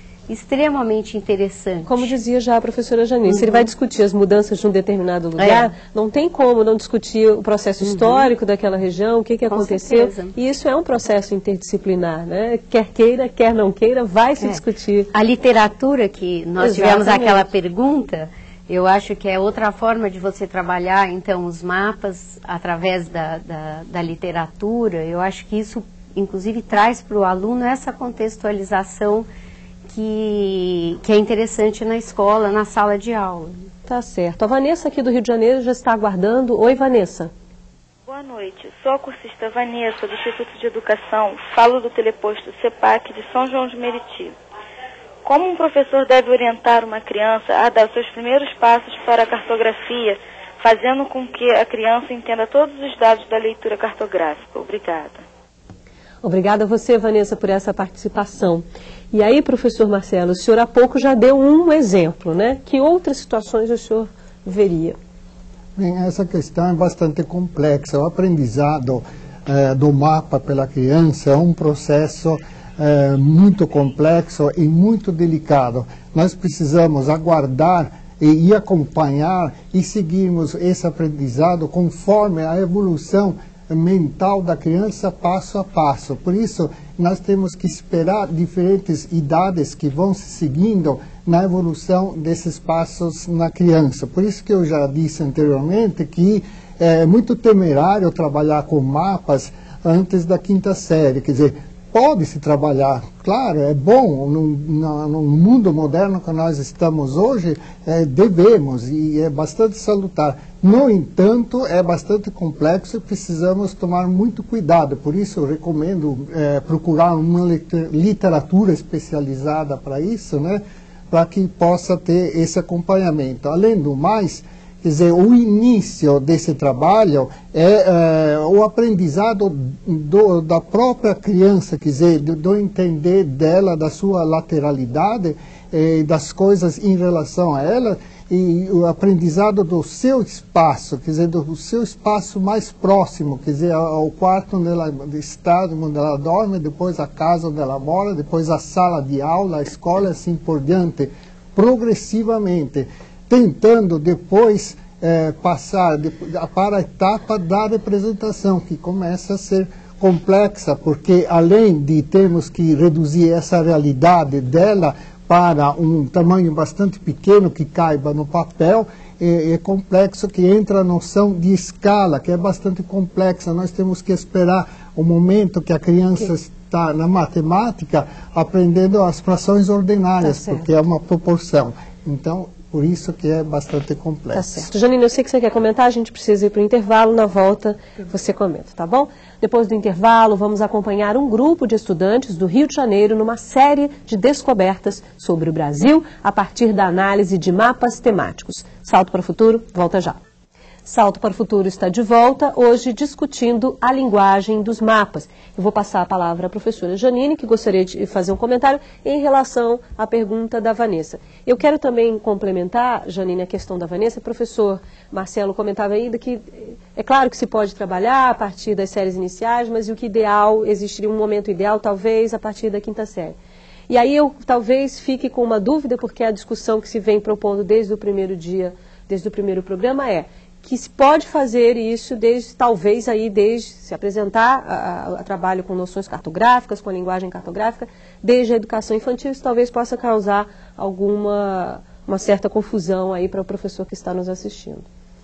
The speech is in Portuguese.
extremamente interessante. Como dizia já a professora Janice, uhum. ele vai discutir as mudanças de um determinado lugar, é. não tem como não discutir o processo uhum. histórico daquela região, o que, que aconteceu. Certeza. E isso é um processo interdisciplinar, né? Quer queira, quer não queira, vai se é. discutir. A literatura que nós Exatamente. tivemos aquela pergunta, eu acho que é outra forma de você trabalhar, então, os mapas através da, da, da literatura. Eu acho que isso, inclusive, traz para o aluno essa contextualização que, que é interessante na escola, na sala de aula. Tá certo. A Vanessa aqui do Rio de Janeiro já está aguardando. Oi, Vanessa. Boa noite. Sou a cursista Vanessa, do Instituto de Educação. Falo do teleposto CEPAC de São João de Meriti. Como um professor deve orientar uma criança a dar os seus primeiros passos para a cartografia, fazendo com que a criança entenda todos os dados da leitura cartográfica? Obrigada. Obrigada a você, Vanessa, por essa participação. E aí, professor Marcelo, o senhor há pouco já deu um exemplo, né? Que outras situações o senhor veria? Bem, essa questão é bastante complexa. O aprendizado eh, do mapa pela criança é um processo eh, muito complexo e muito delicado. Nós precisamos aguardar e, e acompanhar e seguirmos esse aprendizado conforme a evolução mental da criança passo a passo. Por isso, nós temos que esperar diferentes idades que vão se seguindo na evolução desses passos na criança. Por isso que eu já disse anteriormente que é muito temerário trabalhar com mapas antes da quinta série. Quer dizer, pode-se trabalhar, claro, é bom, no, no, mundo moderno que nós estamos hoje, é, devemos, e é bastante salutar. No entanto, é bastante complexo e precisamos tomar muito cuidado, por isso eu recomendo é, procurar uma literatura especializada para isso, né, para que possa ter esse acompanhamento. Além do mais, Quer dizer, o início desse trabalho é, é o aprendizado do, da própria criança, quer dizer, do, do entender dela, da sua lateralidade, eh, das coisas em relação a ela, e o aprendizado do seu espaço, quer dizer, do seu espaço mais próximo, quer dizer, ao quarto onde ela está, onde ela dorme, depois a casa onde ela mora, depois a sala de aula, a escola, assim por diante, progressivamente tentando depois é, passar de, para a etapa da representação, que começa a ser complexa, porque além de termos que reduzir essa realidade dela para um tamanho bastante pequeno que caiba no papel, é, é, complexo que entra a noção de escala, que é bastante complexa. Nós temos que esperar o momento que a criança está na matemática aprendendo as frações ordinárias, tá porque é uma proporção. Então, por isso que é bastante complexo. Tá certo. Janine, eu sei que você quer comentar, a gente precisa ir para o intervalo, na volta você comenta, tá bom? Depois do intervalo, vamos acompanhar um grupo de estudantes do Rio de Janeiro numa série de descobertas sobre o Brasil a partir da análise de mapas temáticos. Salto para o futuro, volta já. Salto para o Futuro está de volta, hoje discutindo a linguagem dos mapas. Eu vou passar a palavra à professora Janine, que gostaria de fazer um comentário em relação à pergunta da Vanessa. Eu quero também complementar, Janine, a questão da Vanessa. O professor Marcelo comentava ainda que é claro que se pode trabalhar a partir das séries iniciais, mas o que ideal, existiria um momento ideal, talvez, a partir da quinta série. E aí eu talvez fique com uma dúvida, porque a discussão que se vem propondo desde o primeiro dia, desde o primeiro programa é que se pode fazer isso desde, talvez aí, desde se apresentar a, a, trabalho com noções cartográficas, com a linguagem cartográfica, desde a educação infantil, isso talvez possa causar alguma uma certa confusão aí para o professor que está nos assistindo.